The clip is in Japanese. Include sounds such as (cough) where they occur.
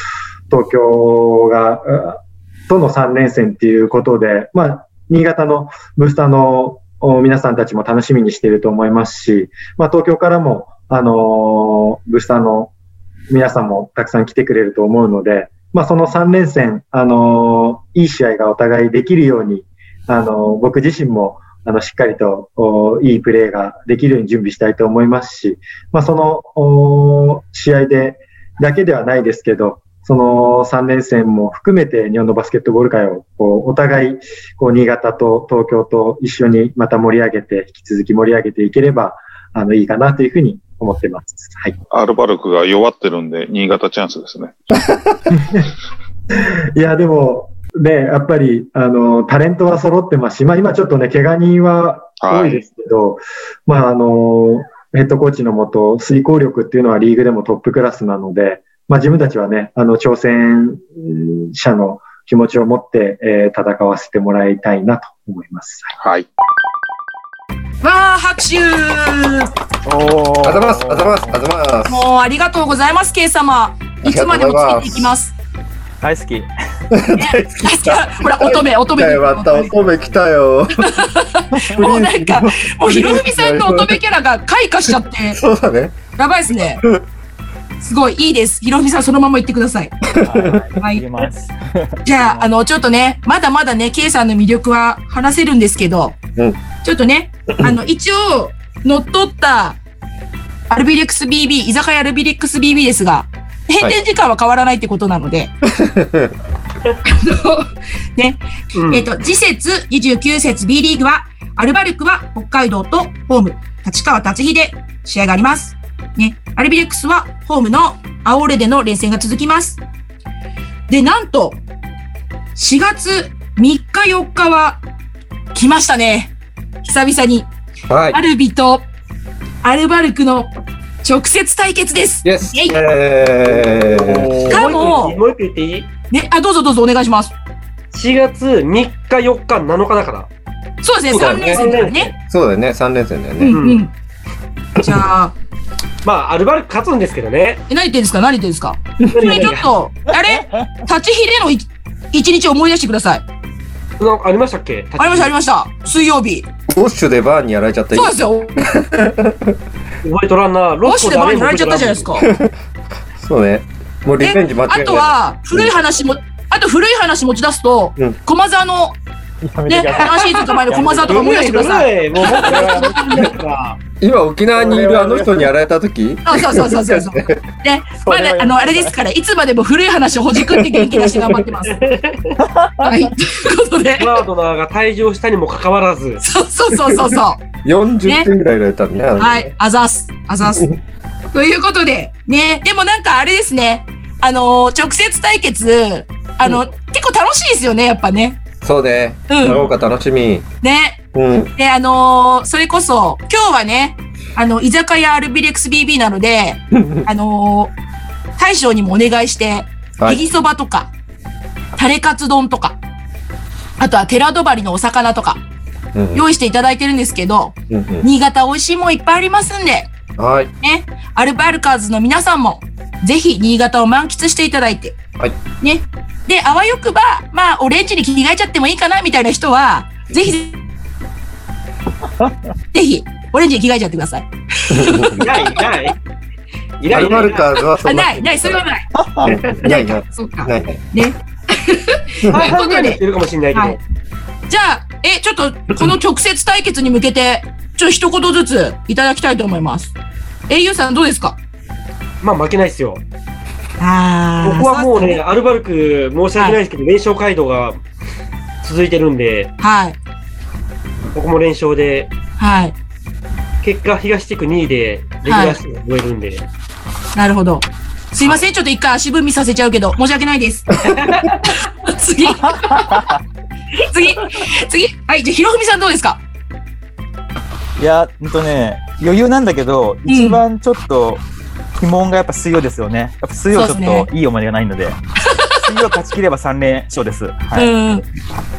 東京が、あとの3連戦っていうことで、まあ、新潟のブースターのお皆さんたちも楽しみにしていると思いますし、まあ、東京からも、あのーブースターの皆さんもたくさん来てくれると思うので、まあ、その3連戦、あのーいい試合がお互いできるように、あのー僕自身も、あの、しっかりと、おいいプレーができるように準備したいと思いますし、まあ、その、お試合で、だけではないですけど、その3連戦も含めて日本のバスケットボール界をこうお互いこう新潟と東京と一緒にまた盛り上げて、引き続き盛り上げていければあのいいかなというふうに思ってます。はい。アルバルクが弱ってるんで、新潟チャンスですね。(laughs) いや、でも、ね、やっぱり、あの、タレントは揃ってますし、まあ今ちょっとね、怪我人は多いですけど、まああの、ヘッドコーチのもと、遂行力っていうのはリーグでもトップクラスなので、まあ自分たちはね、あの、挑戦者の気持ちを持って、えー戦わせてもらいたいなと思います。はい。わあ、拍手あざます、あざます、あざます。もうありがとうございます、K 様。いつまでもついていきます。大好き。ほら、乙女、乙女。来たよ、また乙女来たよ。(laughs) もうなんか、もうひろふみさんの乙女キャラが開花しちゃって、そうだね。やばいですね。すごい、いいです。ひろふみさん、そのまま言ってください。は。はい。じゃあ、あの、ちょっとね、まだまだね、K さんの魅力は話せるんですけど、うんちょっとね、あの、一応、乗っ取った、アルビレックス BB、居酒屋アルビレックス BB ですが、閉店時間は変わらないってことなので、あのね、うんえっ、と、次節29節 B リーグは、アルバルクは北海道とホーム、立川達比で試合があります。ね、アルビレックスはホームのアオーレでの連戦が続きます。で、なんと、4月3日4日は来ましたね。久々に、はいア。ルビとアルバルクの直接対決です。イェイえーかももう一個言っていい？ね、あ、どうぞどうぞお願いします。?4 月3日、4日、7日だから。そうですね、3そうだね連戦からね。そうだよね、三連戦だよね。うんうん。じゃあ、まあ、アルバルク勝つんですけどね。え、何言ってんですか？何言ってんですか？それちょっと、あれ？立ちひれのい一日思い出してください。なんかありましたっけ？ありました、ありました。水曜日。ウォッシュでバーにやられちゃったそうですよ。覚えとらんな。ロロッシュで前にやられちゃったじゃないですか。そうね。もうリベンジ間違いない。あとは、古い話も、あと古い話持ち出すとうん、駒沢の、ね、何シーズンか前の駒沢とか思い出してください。い。もう、もう、今沖縄にいるあの人にやられた時？あ、そうそうそうそうそう。(laughs) (laughs) ね、まだ、あの、あれですから、いつまでも古い話をほじくって元気出して頑張ってます。(laughs) はい。ということで、ガードナーが退場したにもかかわらず、そうそうそうそうそう。40点ぐらいやられたんね。はい、あざす、あざす。ということで、ね、でもなんかあれですね、あのー直接対決、あの、結構楽しいですよね、やっぱね。そうね。うん長岡楽しみ。ね。うん。で、あのーそれこそ、今日はね、あの、居酒屋アルビレックス BB なので、(laughs) あのー大将にもお願いして、はい。ネギそばとか、タレカツ丼とか、あとは寺泊のお魚とか、うんうん用意していただいてるんですけど、うん新潟美味しいもんいっぱいありますんで、うんはい。ね、アルバルカーズの皆さんも、ぜひ新潟を満喫していただいて、はい。ね。で、あわよくば、まあ、オレンジに着替えちゃってもいいかな、みたいな人は、ぜひ、(laughs) ぜひ、オレンジに着替えちゃってください。いない、いない。いない。アルバルカーズはそあ、んな。ない、ない、それはない。ねないない。そうか。ないない。ね。半々ぐらいにしてるかもしれないけど。はいじゃあ、え、ちょっと、この直接対決に向けて、ちょっと一言ずついただきたいと思います。え、ゆうさんどうですか？まあ負けないですよ。あ僕はもうね、アルバルク申し訳ないですけど、連勝街道が続いてるんで、はい。僕も連勝で、はい。結果東地区2位で、レギュラーシーズン終えるんで、なるほど。すいません、ちょっと一回足踏みさせちゃうけど、申し訳ないです。(laughs) (laughs) (laughs) 次。次。次。はい、じゃあ、ひろふみさんどうですか？いや、ほんとね、余裕なんだけど、ん一番ちょっと、疑問がやっぱ水曜ですよね。やっぱ水曜ちょっそうですねといい思い出がないので、(laughs) 水曜勝ち切れば3連勝です。はい。うん。